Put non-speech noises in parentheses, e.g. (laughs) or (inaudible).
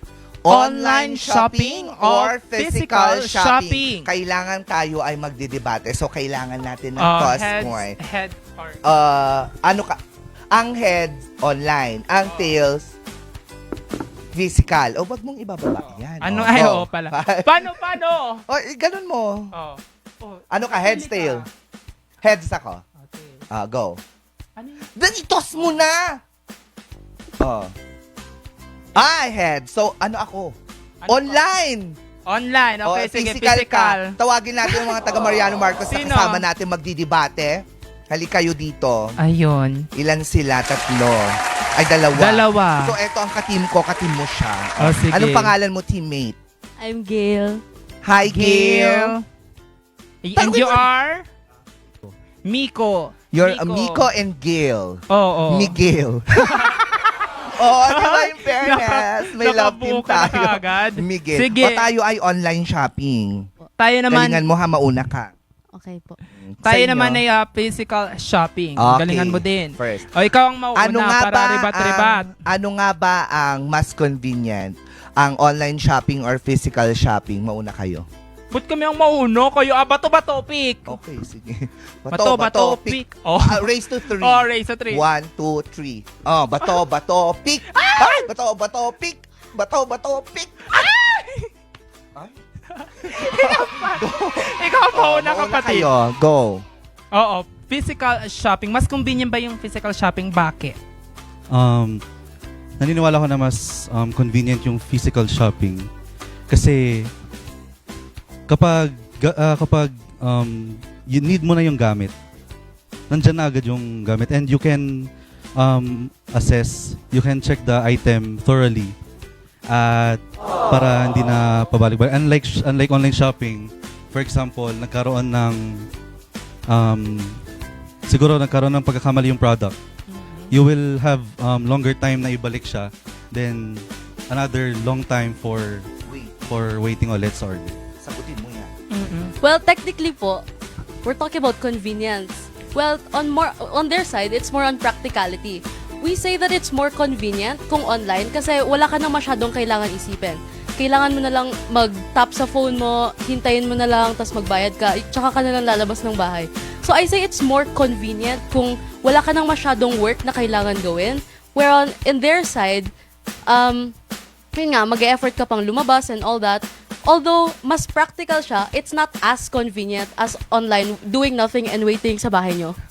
Online shopping or physical shopping? Kailangan tayo ay magdidebate. So, kailangan natin ng Uh, toss heads, point. head or... Uh, ano ka? Ang head, online. Ang tails, physical. O, wag mong ibababa. Yan. ano o, ay, oo pala. (laughs) Paano, paano? O, eh, ganun mo. Oh. oh. Ano ka? Heads, tail? Heads ako. Ah, go. Ano yun? Then itos mo na! Oh. Ah, head. So, ano ako? Ano Online! Online. Okay, Oh, sige, physical, physical. ka. Tawagin natin yung mga taga (laughs) Mariano Marcos na Sino? kasama natin magdidebate. Halika kayo dito. Ayun. Ilan sila? Tatlo. Ay, dalawa. Dalawa. So, eto ang katim ko. Katim mo siya. Oh, sige. Anong pangalan mo, teammate? I'm Gail. Hi, Gail. Gail. And you are? Miko. You're uh, Miko and Gail. Oo. Miguel. (laughs) (laughs) oh, di ba yung fairness? May love team na tayo. kaagad. Miguel. Sige. O tayo ay online shopping. Tayo naman, Galingan mo ha, mauna ka. Okay po. tayo Sa inyo. naman ay uh, physical shopping. Okay. Galingan mo din. First. O ikaw ang mauna Ano nga para ba ribat-ribat. ang, ano nga ba ang mas convenient? Ang online shopping or physical shopping? Mauna kayo. Ba't kami ang mauno? Kayo, ah, bato-bato pick. Okay, sige. (laughs) Bato, bato, pick. Oh. Ah, raise to three. Oh, race sa three. One, two, three. Oh, bato, bato, pick. Ay! Bato, bato, pick. Bato, bato, pick. Ay! (laughs) Ikaw ang mauna, Oh, kapatid. kayo. Go. Oo, physical shopping. Mas convenient ba yung physical shopping? Bakit? um, naniniwala ko na mas um, convenient yung physical shopping. Kasi kapag ah, kapag um, you need mo na yung gamit, nandyan na agad yung gamit and you can um, assess, you can check the item thoroughly at para hindi na pabalik-balik. Unlike, unlike online shopping, for example, nagkaroon ng um, siguro nagkaroon ng pagkakamali yung product you will have um, longer time na ibalik siya then another long time for for waiting ulit sa order. Well, technically po, we're talking about convenience. Well, on more on their side, it's more on practicality. We say that it's more convenient kung online kasi wala ka na masyadong kailangan isipin. Kailangan mo na lang mag-tap sa phone mo, hintayin mo na lang, tapos magbayad ka, tsaka ka na lang lalabas ng bahay. So I say it's more convenient kung wala ka nang masyadong work na kailangan gawin. Where on, in their side, um, yun nga, mag-effort ka pang lumabas and all that. Although, mas practical siya, it's not as convenient as online, doing nothing and waiting sa bahay nyo.